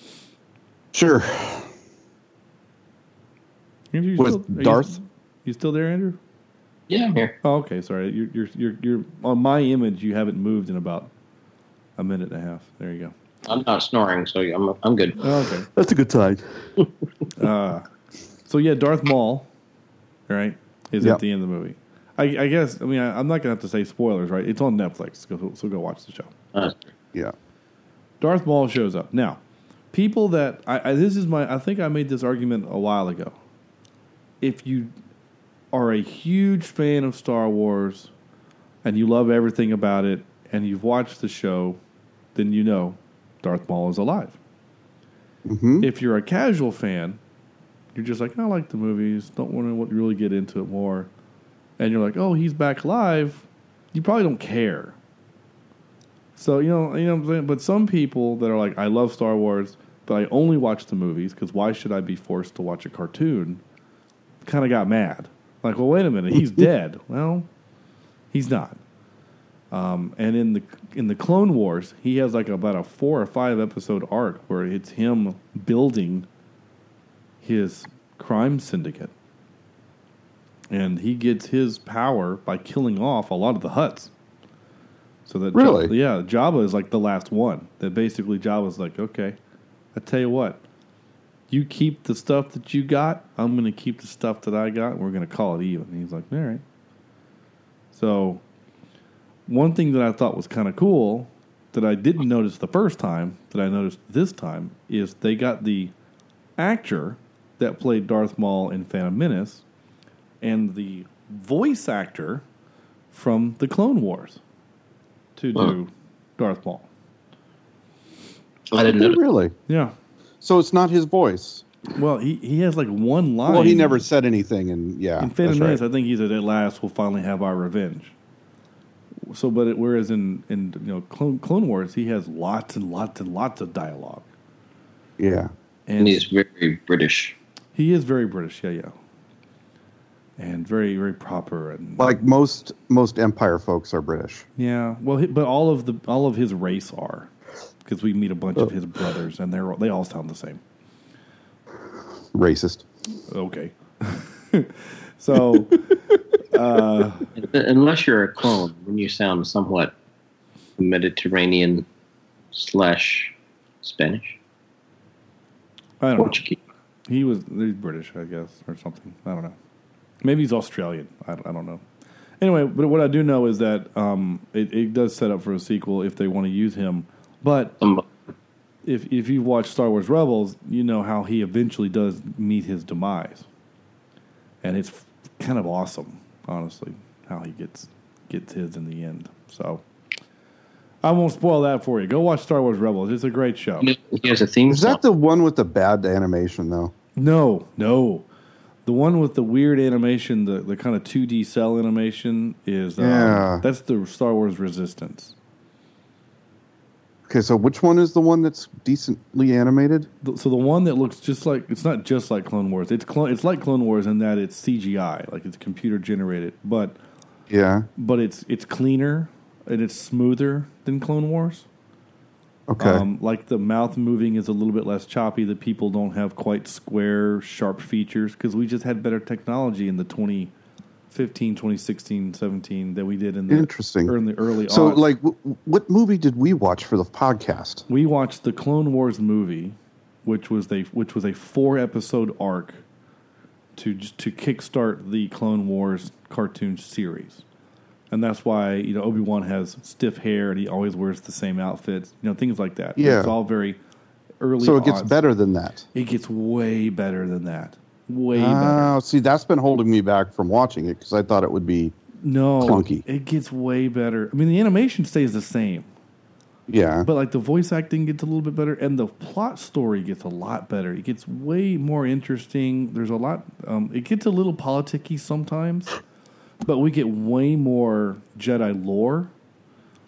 Sure. Andrew, you With still- are you- Darth? You, still there, Andrew? Yeah, I'm here. Oh, okay. Sorry, you're, you're you're you're on my image. You haven't moved in about a minute and a half. There you go. I'm not snoring, so I'm I'm good. Oh, okay. That's a good sign. Uh, so yeah, Darth Maul, right, is Yep. at the end of the movie. I, I guess. I mean, I, I'm not gonna have to say spoilers, right? It's on Netflix, so, so go watch the show. Uh, Yeah. Darth Maul shows up now. People that I, I this is my I think I made this argument a while ago. If you are a huge fan of Star Wars and you love everything about it and you've watched the show, then you know Darth Maul is alive. If you're a casual fan, you're just like, I like the movies, don't want to really get into it more, and you're like, oh, he's back live, You probably don't care. So you know, you know what I'm saying. But some people that are like, I love Star Wars, but I only watch the movies because why should I be forced to watch a cartoon? Kind of got mad. Like, well, wait a minute, he's dead. Well, he's not. Um, and in the in the Clone Wars, he has like about a four or five episode arc where it's him building his crime syndicate, and he gets his power by killing off a lot of the Hutts. So that Really? yeah, Jabba is like the last one. That basically Jabba's like, okay, I tell you what, you keep the stuff that you got. I'm going to keep the stuff that I got. And we're going to call it even. And he's like, all right. So, one thing that I thought was kind of cool that I didn't notice the first time that I noticed this time is they got the actor that played Darth Maul in Phantom Menace and the voice actor from the Clone Wars to do Darth Maul. I didn't know. Really? Yeah. So it's not his voice. Well, he, he has like one line. Well, he never said anything, and yeah, In Phantom that's Menace, right. I think he said, "At last, we'll finally have our revenge." So, but it, whereas in in you know Clone, Clone Wars, he has lots and lots and lots of dialogue, Yeah. and And he's very British. he is very British, yeah, yeah, and very very proper and Like most most Empire folks are British. yeah. Well, but all of the all of his race are because we meet a bunch of Oh. his brothers, and they're they all sound the same. Racist. Okay, so uh, Unless you're a clone, then you sound somewhat Mediterranean slash Spanish. I don't know. Portuguese. He was he's British, I guess, or something. I don't know. Maybe he's Australian. I, I don't know. Anyway, but what I do know is that um, it, it does set up for a sequel if they want to use him. But Some, if if you watch Star Wars Rebels, you know how he eventually does meet his demise, and it's kind of awesome, honestly, how he gets gets his in the end. So I won't spoil that for you. Go watch Star Wars Rebels. It's a great show. he has a theme Is that the one with the bad animation though? No, no. The one with the weird animation, the, the kind of 2D cell animation, is um, Yeah. that's the Star Wars Resistance. Okay, so which one is the one that's decently animated? So the one that looks just like it's not just like Clone Wars. It's clone. It's like Clone Wars in that it's CGI, like it's computer generated, but Yeah. but it's it's cleaner and it's smoother than Clone Wars. Okay. Um, like the mouth moving is a little bit less choppy. The people don't have quite square, sharp features because we just had better technology in the 15, 2016, 17 that we did in the Interesting. early early. So, aughts. like, w- what movie did we watch for the podcast? we watched the Clone Wars movie, which was a which was a four episode arc to to kickstart the Clone Wars cartoon series, and that's why you know Obi Wan has stiff hair and he always wears the same outfits, you know things like that. Yeah. it's all very early. So it gets aughts. better than that. It gets way better than that. Way better. Oh, see, that's been holding me back from watching it because I thought it would be. No, clunky. It gets way better. I mean, the animation stays the same. Yeah. But like the voice acting gets a little bit better, and the plot story gets a lot better. It gets way more interesting. There's a lot. Um, it gets a little politicky sometimes, but we get way more Jedi lore.